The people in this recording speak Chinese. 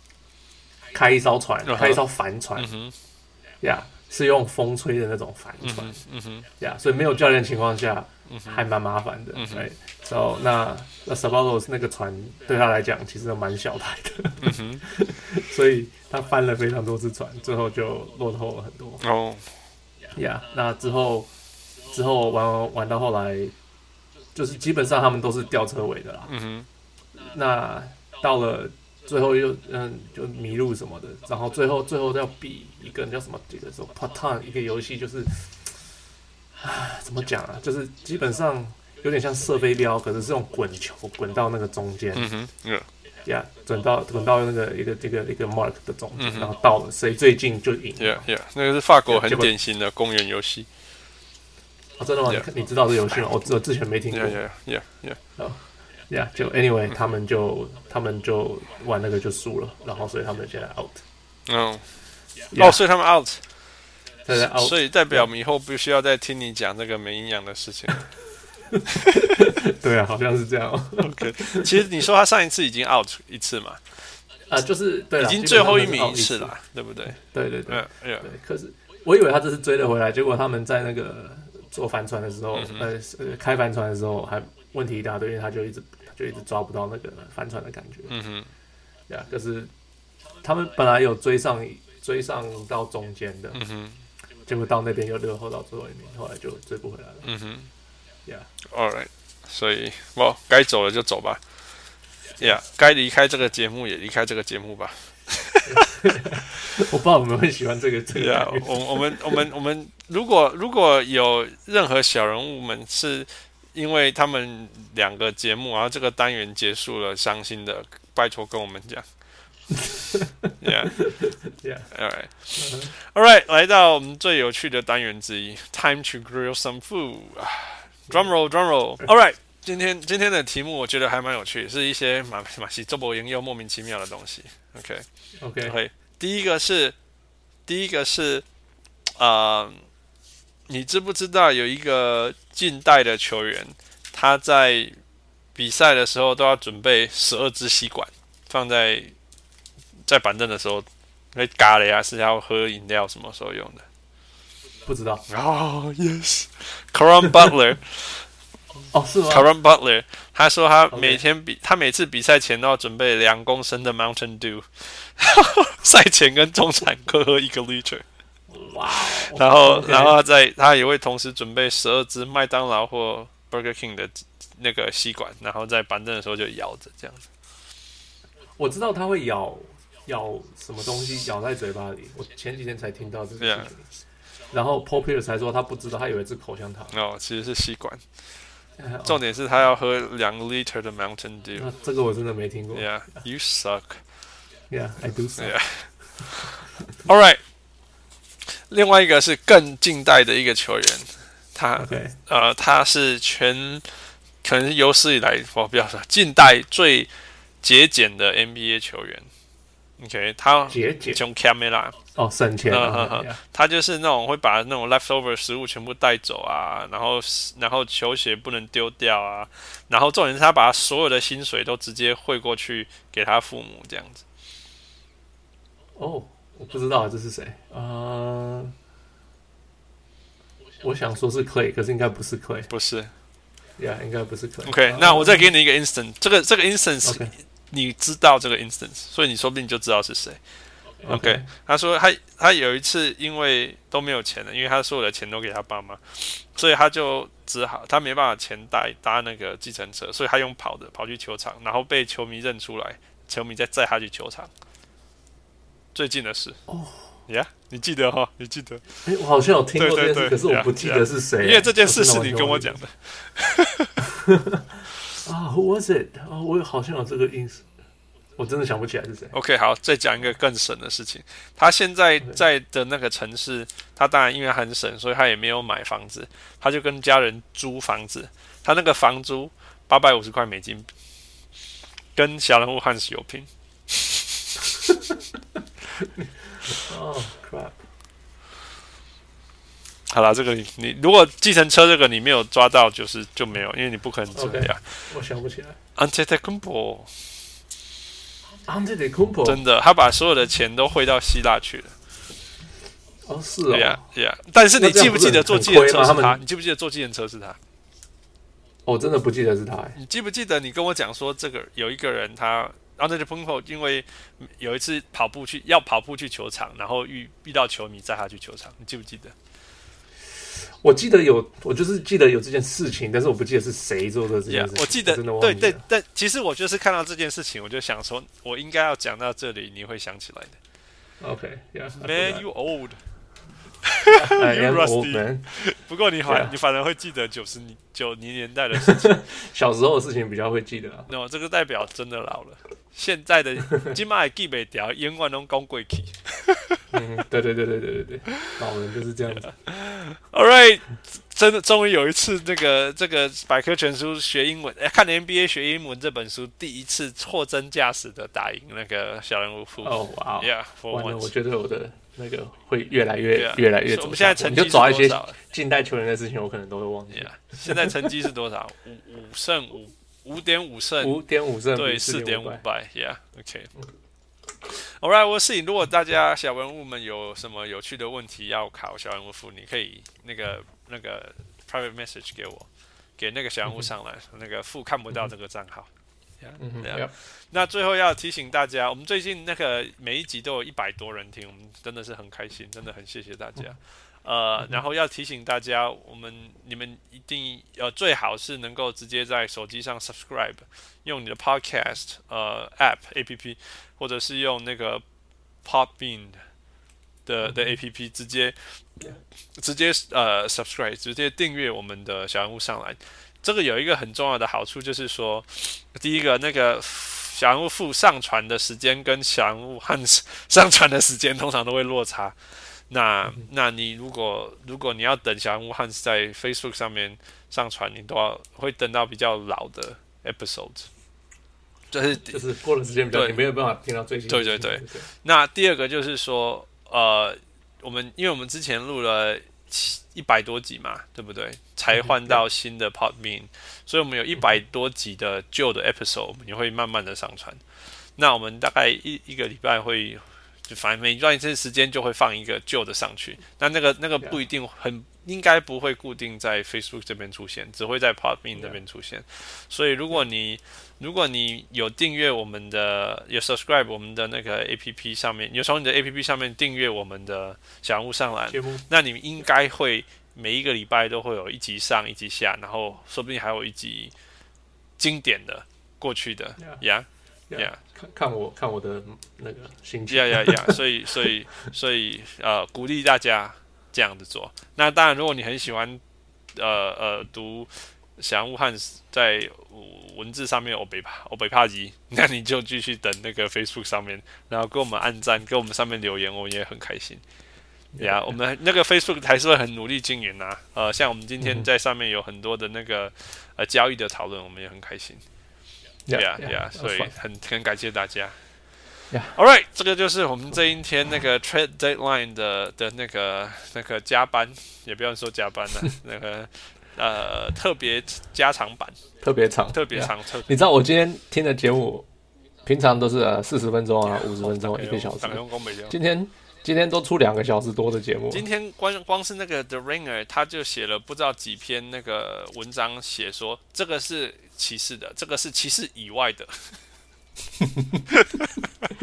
开一艘船嗯哼，开一艘帆船嗯哼，呀是用风吹的那种帆嗯船哼，嗯哼，呀所以没有教练情况下嗯哼还蛮麻烦的嗯哼。对，然后那那 s a b a l o 那个船对他来讲其实蛮小台的，嗯哼， 所以他翻了非常多次船，最后就落后了很多。哦，呀那之后之后玩玩玩到后来，就是基本上他们都是吊车尾的啦。嗯哼，那到了最后又嗯就迷路什么的，然后最后最后要比一个叫什么这个什么 p a t o n 一个游戏，就是啊怎么讲啊，就是基本上有点像射飞镖，可是是用滚球滚到那个中间，嗯哼，嗯呀、滚到滚到那个一个这个一个 mark 的中间，嗯哼然后到了谁最近就赢。 ，Yeah Yeah，那个是法国 Yeah，很结果典型的公园游戏。哦，真的吗 Yeah 你知道这游戏吗？我我之前没听过。 Yeah Yeah Yeah Yeah。 Yeah，就 anyway，他们就他们就玩那个就输了，然后所以他们现在 out。嗯， Yeah，哦，所以他们 out，他在澳，所以代表我们以后不需要再听你讲这个没营养的事 情。对啊，好像是这样哦 OK，其实你说他上一次已经 out 一次嘛，啊，就是对已啦经最后基本上名都一是次奥运啦，对不对？对对对嗯，嗯对，可是我以为他这次追了回来，结果他们在那个坐帆船的时候，呃呃，开帆船的时候还问题一大堆，因为他就一直他就一直抓不到那个帆船的感觉，嗯哼，对啊，可是他们本来有追上追上到中间的，嗯哼，结果到那边又落后到最后一名，后来就追不回来了，嗯哼对啊， ，All right，所以我该走了就走吧。Yeah，该离开这个节目也离开这个节目吧。我不知道你们会喜欢这个这个 Yeah，感觉啊我我们我们我们如果如果有任何小人物们是因为他们两个节目，然后这个单元结束了，伤心的，拜托跟我们讲。Yeah，对啊 All right, all right，来到我们最有趣的单元之一，Time to grill some food 啊。Drum roll, drum roll. All right，今天今天的题目我觉得还蛮有趣，是一些马马戏周伯赢又莫名其妙的东西。OK， ，OK， OK，第一个是第一个是，呃，你知不知道有一个近代的球员，他在比赛的时候都要准备十二支吸管，放在在板凳的时候，会嘎了啊呀，是要喝饮料什么时候用的？不知道哦、y e s c a r o n Butler。哦，是吗 c a r o n Butler，他说他 OK 每天比他每次比赛前都要准备两公升的 Mountain Dew，赛前跟中场各喝一个 liter，哇哦， 然后 OK 然后他在他也会同时准备十二支麦当劳或 Burger King 的那个吸管，然后在板凳的时候就摇着这样子。我知道它会咬咬什么东西咬在嘴巴里，我前几天才听到这个事情。然后 Paul Pierce 才说他不知道，他以为是 口香糖。哦，其实是吸管，哎哦重点是他要喝两 liter 的 Mountain 那 Dew。这个我真的没听过。 Yeah，you suck。 Yeah，I do. s Yeah. All right，另外一个是更近代的一个球员，他 OK，呃，他是全可能是有史以来，我不要说近代最节俭的 NBA 球员。OK，他节俭从 Camera，哦，省嗯钱 哼啊哼。他就是那种会把那种 leftover 食物全部带走啊，然后然后球鞋不能丢掉啊，然后重点是他把所有的薪水都直接汇过去给他父母这样子。哦，我不知道这是谁啊。我想说是 Clay，可是应该不是 Clay。不是 Yeah，应该不是 Clay。 OK，啊那我再给你一个 instance，这个这个 instance OK 你知道这个 instance，所以你说不定就知道是谁。OK，啊 OK，他说他他有一次因为都没有钱了，因为他所有的钱都给他爸妈，所以他就只好他没办法钱带搭那个计程车，所以他用跑的跑去球场，然后被球迷认出来，球迷再载他去球场。最近的事哦呀你记得哈，你记得，哎，我好像有听过对对这件对事，可是我不记 yeah，yeah 得是谁。因为这件事是我你真的完全跟我忘记讲的。啊，Who was it？啊，我好像有这个意思，我真的想不起来是谁。 OK，好，再讲一个更省的事情。他现在在的那个城市，他当然因为很省，所以他也没有买房子，他就跟家人租房子。他那个房租八百五十块美金，跟小人物汉斯有拼。哦、c r a p 好啦，这个你你如果计程车这个你没有抓到，就是就没有，因为你不可能这 OK 样。我想不起来。 a n t e t e c u m p 哦 o Ante de Kumpo，真的，他把所有的钱都汇到希腊去了。哦是对呀哦，对呀，但是你那这样记不记得坐不是计很程车亏是吗他们他？你记不记得坐计程车是他？哦我真的不记得是他哎。你记不记得你跟我讲说，这个有一个人他 a n d r e p o n k o 因为有一次跑步去要跑步去球场，然后遇遇到球迷载他去球场，你记不记得？我记得有，我就是记得有这件事情，但是我不记得是谁做的这件 Yeah，事情。我记得，真的忘对记对了。但其实我就是看到这件事情，我就想说，我应该要讲到这里，你会想起来的。Man, 啊 OK，Yeah，Man，you you old。 am rusty. old man。不过你反 Yeah 你反而会记得九十九零年代的事情。小时候的事情比较会记得啊。 no，这个代表真的老了。现在的今麦记不掉，永远拢讲过去。嗯，对对对对对对对，老人就是这样子。 All right，真的终于有一次，这个这个百科全书学英文，哎，看 NBA 学英文这本书，第一次货真价实的打赢那个小人物父。哦，哇哦， Yeah，for 完了，我 once。觉得我的那个会越来越、 Yeah 越来越所以走下坡。我们现在成你绩就是找一多些少了近代球员的事情，我可能都会忘记。 Yeah，现在成绩是多少？五五胜五五点五胜五点五胜对，比四点点五败，百，Yeah，OK。All right，我是如果大家小人物们有什么有趣的问题要考小人物服，你可以那个那个 private message 给我，给那个小人物上来，那个副看不到这个账号。嗯哼 Yeah， ，Yep 那最后要提醒大家，我们最近那个每一集都有一百多人听，我们真的是很开心，真的很谢谢大家。呃，然后要提醒大家，我们你们一定呃最好是能够直接在手机上 subscribe，用你的 podcast 呃 app A P P，或者是用那个 Podbean 的的 A P P 直接直接呃 subscribe，直接订阅我们的小人物上来。这个有一个很重要的好处，就是说，第一个那个小人物附上传的时间跟小人物和上传的时间通常都会落差。那那你如果如果你要等小人物和在 Facebook 上面上传，你都要会等到比较老的 episode。这是第就是过了时间比较久，对你没有办法听到最新的对事情。对对那第二个就是说，呃，我们因为我们之前录了一百多集嘛，对不对？才换到新的 Podbean，所以我们有一百多集的旧的 episode，我们也会慢慢的上传。那我们大概一一个礼拜会，就反正每段一次时间就会放一个旧的上去。那那个那个 Yeah. 不一定很，应该不会固定在 Facebook 这边出现，只会在 Podbean 那边出现。所以如果你如果你有订阅我们的，有 subscribe 我们的那个 APP 上面，有从你的 APP 上面订阅我们的小人物上篮，节目那你应该会每一个礼拜都会有一集上一集下，然后说不定还有一集经典的过去的 Yeah. 呀呀看看我看我的那个心情呀呀呀！所以所以所以呃，鼓励大家这样子做。那当然，如果你很喜欢呃呃读想武汉在文字上面欧北帕欧北帕吉，那你就继续等那个 Facebook 上面，然后给我们按赞，给我们上面留言，我们也很开心。呀、我们那个 Facebook 还是会很努力经营啊。呃，像我们今天在上面有很多的那个呃交易的讨论，我们也很开心。呀呀，所以很很感谢大家。 Yeah. All right，这个就是我们这一天那个 trade deadline 的的那个那个加班，也不要说加班 了，那个呃特别加长版，特别长，特别 Yeah 长，特别你知道我今天听的节目，平常都是呃四十分钟啊、五十分钟、一个小时打，用工北用。今天今天都出两个小时多的节目，今天光光是那个 The Ringer，他就写了不知道几篇那个文章，写说这个是歧视的，这个是歧视以外 的。